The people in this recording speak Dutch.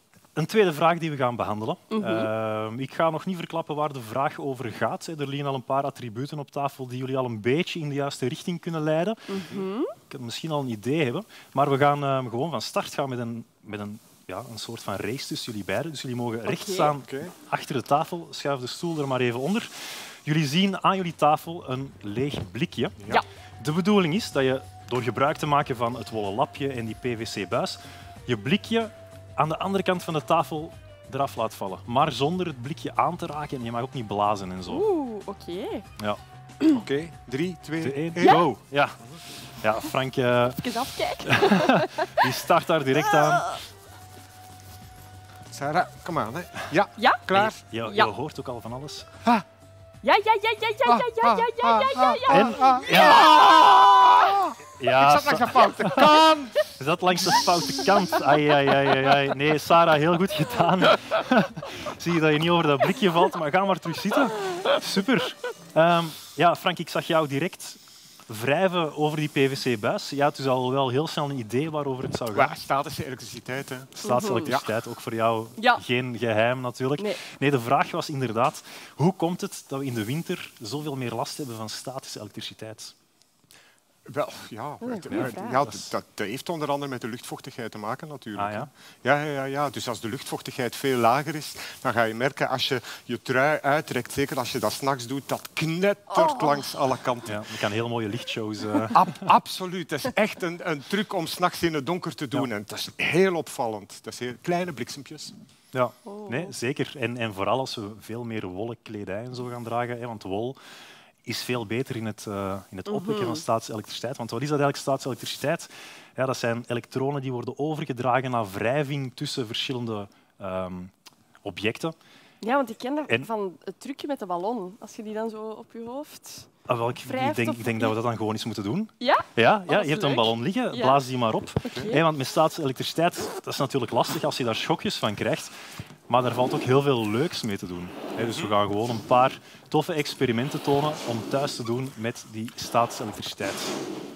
een tweede vraag die we gaan behandelen. Ehm, ik ga nog niet verklappen waar de vraag over gaat. Er liggen al een paar attributen op tafel die jullie al een beetje in de juiste richting kunnen leiden. Ik heb misschien al een idee hebben. Maar we gaan ehm, gewoon van start gaan met een, met een, ja, een soort van race tussen jullie beiden. Dus jullie mogen recht staan achter de tafel. Schuif de stoel er maar even onder. Jullie zien aan jullie tafel een leeg blikje. Ja. De bedoeling is dat je door gebruik te maken van het wollen lapje en die PVC-buis, je blikje aan de andere kant van de tafel eraf laat vallen. Maar zonder het blikje aan te raken en je mag ook niet blazen en zo. Oeh, oké. Ja. Oké, drie, twee, één, go! Ja. Ja, Frank eh, Even afkijken. die start daar direct aan. Sarah, kom aan. Hè. Ja, Ja? klaar. Je, je Ja. hoort ook al van alles. Ja, ja, ja, ja, ja, ja, ja, ja, ja, ja, ja, ja. En ja, Ik zat langs de foute kant. Je zat langs de foute kant. Ai, ai, ai, ai, ai. Nee, Sarah, heel goed gedaan. Zie je dat je niet over dat blikje valt, maar ga maar terug zitten. Super. Ehm, ja, Frank, ik zag jou direct wrijven over die PVC-buis. Je had dus al wel heel snel een idee waarover het zou gaan. Ja, statische elektriciteit. Hè. Staatselektriciteit, ook voor jou Ja. geen geheim natuurlijk. Nee. Nee, de vraag was inderdaad, hoe komt het dat we in de winter zoveel meer last hebben van statische elektriciteit? Wel, ja, het- ja, dat, dat heeft onder andere met de luchtvochtigheid te maken natuurlijk. Ah, ja? Ja, ja, ja, ja. Dus als de luchtvochtigheid veel lager is, dan ga je merken als je je trui uittrekt, zeker als je dat s'nachts doet, dat knettert Oh. langs alle kanten. Ja, je kan heel mooie lichtshows... eh, Ab- absoluut. Dat is echt een, een truc om s'nachts in het donker te doen. Ja. En dat is heel opvallend. Dat is heel kleine bliksempjes. Ja, Oh. nee, zeker. En, en vooral als we veel meer wollen kledij en zo gaan dragen. Hè, want wol is veel beter in het, eh, in het opwekken van staatselektriciteit. Want wat is dat eigenlijk, staatselektriciteit? Ja, dat zijn elektronen die worden overgedragen naar wrijving tussen verschillende ehm, objecten. Ja, want ik ken dat En- van het trucje met de ballon. Als je die dan zo op je hoofd... Ah, wel, ik, denk, ik denk dat we dat dan gewoon eens moeten doen. Ja? Ja, ja je is hebt een ballon liggen, Ja. blaas die maar op. Hè, want met staatselektriciteit dat is natuurlijk lastig als je daar schokjes van krijgt. Maar daar valt ook heel veel leuks mee te doen. Hè, dus we gaan gewoon een paar toffe experimenten tonen om thuis te doen met die staatselektriciteit.